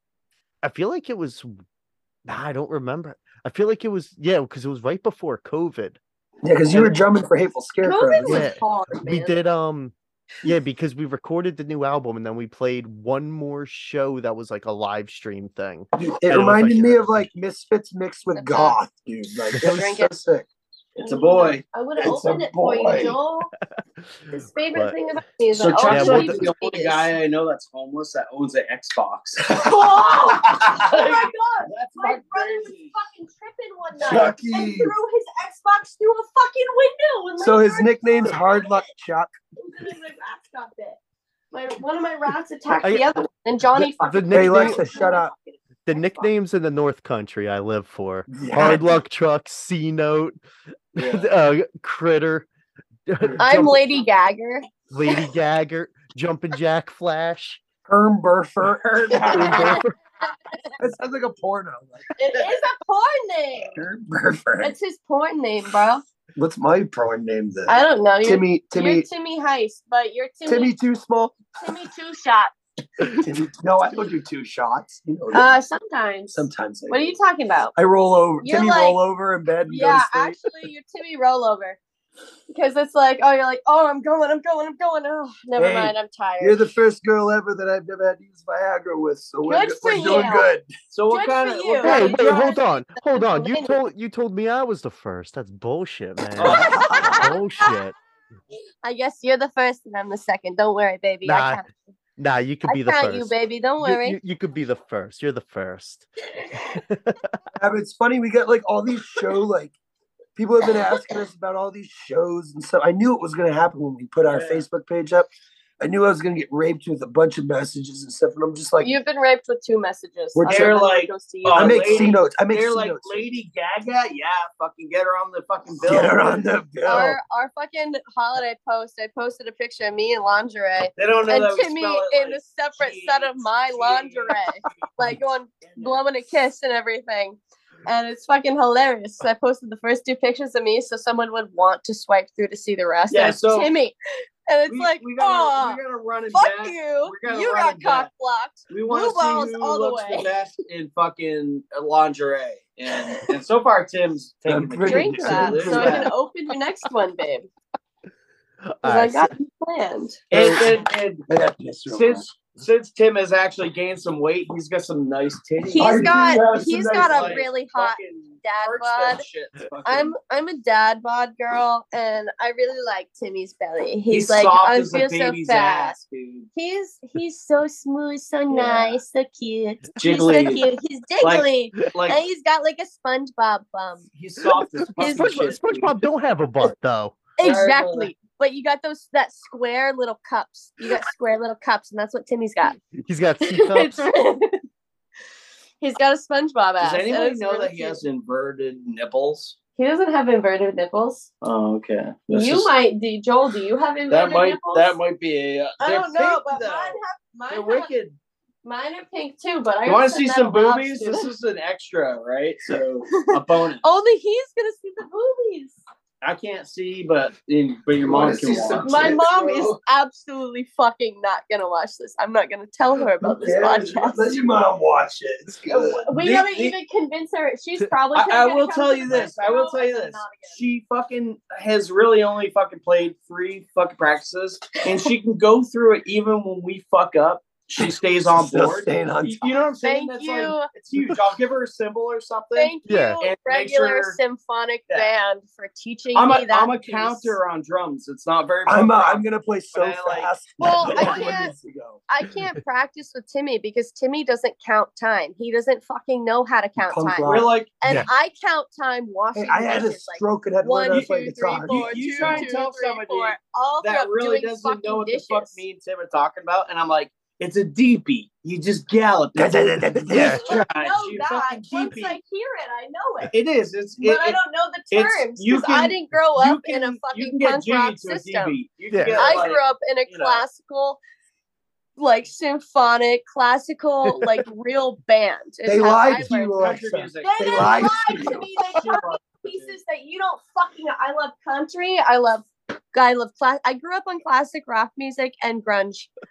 i feel like it was i don't remember i feel like it was yeah because it was right before covid Yeah, because you were drumming for Hateful Scarecrows. COVID Yeah. was hard, man. we did um yeah because we recorded the new album and then we played one more show that was like a live stream thing It was like- reminded me of like Misfits mixed with That's goth, dude. Like that was Drink so it. sick. It's Mm-hmm. a boy. I would have It's a opened it for boy. you, Joel. His favorite But- thing about me is So I Chuck's yeah, well, like always the- the only guy I know that's homeless that owns an Xbox. Oh! Oh my god! That's My not brother was E. crazy. fucking tripping one night and Chucky. threw his Xbox through a fucking window. And So like, his started nickname's crying. Hard Luck Chuck. And then my rats got bit. My, one of my rats attacked I- the other one, and Johnny the- the fucking. Hey, Alexa, shut up. the nicknames in the north country i live for Yeah. hard luck truck c note uh, critter I'm Jump- Lady Gagger. lady gagger jumping jack flash Herm Burfer. Boom that Burfer. sounds like a porno. Like, It is a porn name. Herm Burfer. It's his porn name, bro. What's my porn name then? I don't know. You're Timmy, You're Timmy, Timmy Heist, but you're Timmy Timmy Too Small. Timmy, Two Shot. Timmy, no, I don't do two shots. You know, that. Uh, sometimes. sometimes I, What are do. you talking about? I roll over. You're Timmy like- roll over in bed and Yeah, go to sleep. actually, you're Timmy Rollover, because it's like, oh, you're like, oh, I'm going, I'm going, I'm going. Oh, never Hey, mind, I'm tired. You're the first girl ever that I've never had to use Viagra with, so we're, Good go- we're for doing you. good. So what Good kind for of? you. What Hey, Right, kind wait, of drug- hold on, hold on. You Wait. told you told me I was the first. That's bullshit, man. Oh. bullshit. I guess you're the first and I'm the second. Don't worry, baby. Nah, I count, Nah, you could I be the count first. you, baby. Don't You- worry. You, you could be the first. You're the first. I mean, it's funny we got like all these show like people have been asking us about all these shows and stuff. I knew it was going to happen when we put our Yeah. Facebook page up. I knew I was gonna get raped with a bunch of messages and stuff, and I'm just like, You've been raped with two messages. We're Other They're than what like, goes to you. uh, I make lady- C notes. I make They're C like notes. Lady Gaga. Yeah, fucking get her on the fucking bill. Get her on the bill. our our fucking holiday post. I posted a picture of me in lingerie They don't know and that we Timmy spell it in like a separate set of my G- E lingerie, like going blowing a kiss and everything. And it's fucking hilarious. I posted the first two pictures of me so someone would want to swipe through to see the rest. Yeah, And it's so- Timmy. And it's we, like, we oh, gotta, we gotta run it fuck back. you. we gotta You run got it cock back. blocked. We want Blue balls to see who all the looks the, way. best in fucking uh, lingerie. And, and so far, Tim's taking I'm the pretty Drink Yeah, that there's so I can that. open your next one, babe. 'Cause All I right, got you planned. And, and, and I got this real fast. since since Tim has actually gained some weight, he's got some nice titties. He's I do got have some he's nice got a Like, really hot fucking dad perks bod. those shits, fucking- I'm I'm a dad bod girl, and I really like Timmy's belly. He's, he's like soft I as a feel so baby's fast. ass, dude. He's he's so smooth, so nice, so cute. Jiggly. He's so cute. He's Like- jiggly, and Like he's got like a SpongeBob bum. he's soft as SpongeBob, fucking shit. dude. SpongeBob don't have a butt though. Sorry, Lola. Exactly. But you got those that square little cups. You got square little cups, and that's what Timmy's got. He's got C It's- cups. he's got a SpongeBob ass. Does and anybody it's know really that he cute. has inverted nipples? He doesn't have inverted nipples. Oh, okay. you might, do, Joel. Do you have inverted that might nipples? that might be a. uh, I they're don't know, pink, but though. mine They're have mine. Have, wicked. mine are pink too, but I You want already to said see that some out loud, boobies? Steven. This is an extra, right? So a bonus. Only he's gonna see the boobies. I can't see, but in, but your You mom wanna can see some- watch. My Tits, mom is bro. absolutely fucking not gonna watch this. I'm not gonna tell her about this Yeah, Let podcast. your mom watch it. It's good. We The- haven't the- even convinced her. She's probably. I, I gonna will come tell to you the this. I will show tell you and then this. not again. She fucking has really only fucking played three fucking practices, and she can go through it even when we fuck up. She stays on Still board. staying on You, you know what I'm saying? Thank That's you. like it's huge. I'll give her a symbol or something. Thank Yeah. you, And make regular sure- symphonic Yeah. band, for teaching I'm me a that. am a piece. counter on drums. It's not very. I'm uh, fun. I'm gonna play so But I, like- fast. Well, that I everyone can't- needs to go. I can't practice with Timmy because Timmy doesn't count time. He doesn't fucking know how to count Punk time. rock. We're like And Yeah. I count time washing Hey, I had a dishes. Like stroke and had one one, two, eye three, playing guitar. four, You- you two, try and two, tell three, somebody four, all that throughout really doing doesn't know fucking what dishes. the fuck me and Tim are talking about, and I'm like, it's a deepy. You just gallop. It's a Yeah. I God, know you that. fucking Once deepy. I hear it, I know it. It is. It's. But it- I it- don't know the it's- terms you because I can- didn't grow you up can- in a you fucking can get punk junior rock to a system. DB. You can Yeah. get, I like- grew up in a you know. classical, like symphonic, classical, like real band. is They how I lied to you, learned. country Alexa. music. They, They didn't lied lie to to you. me. They taught me pieces that you don't fucking. I love country. I love. I love class. I grew up on classic rock music and grunge,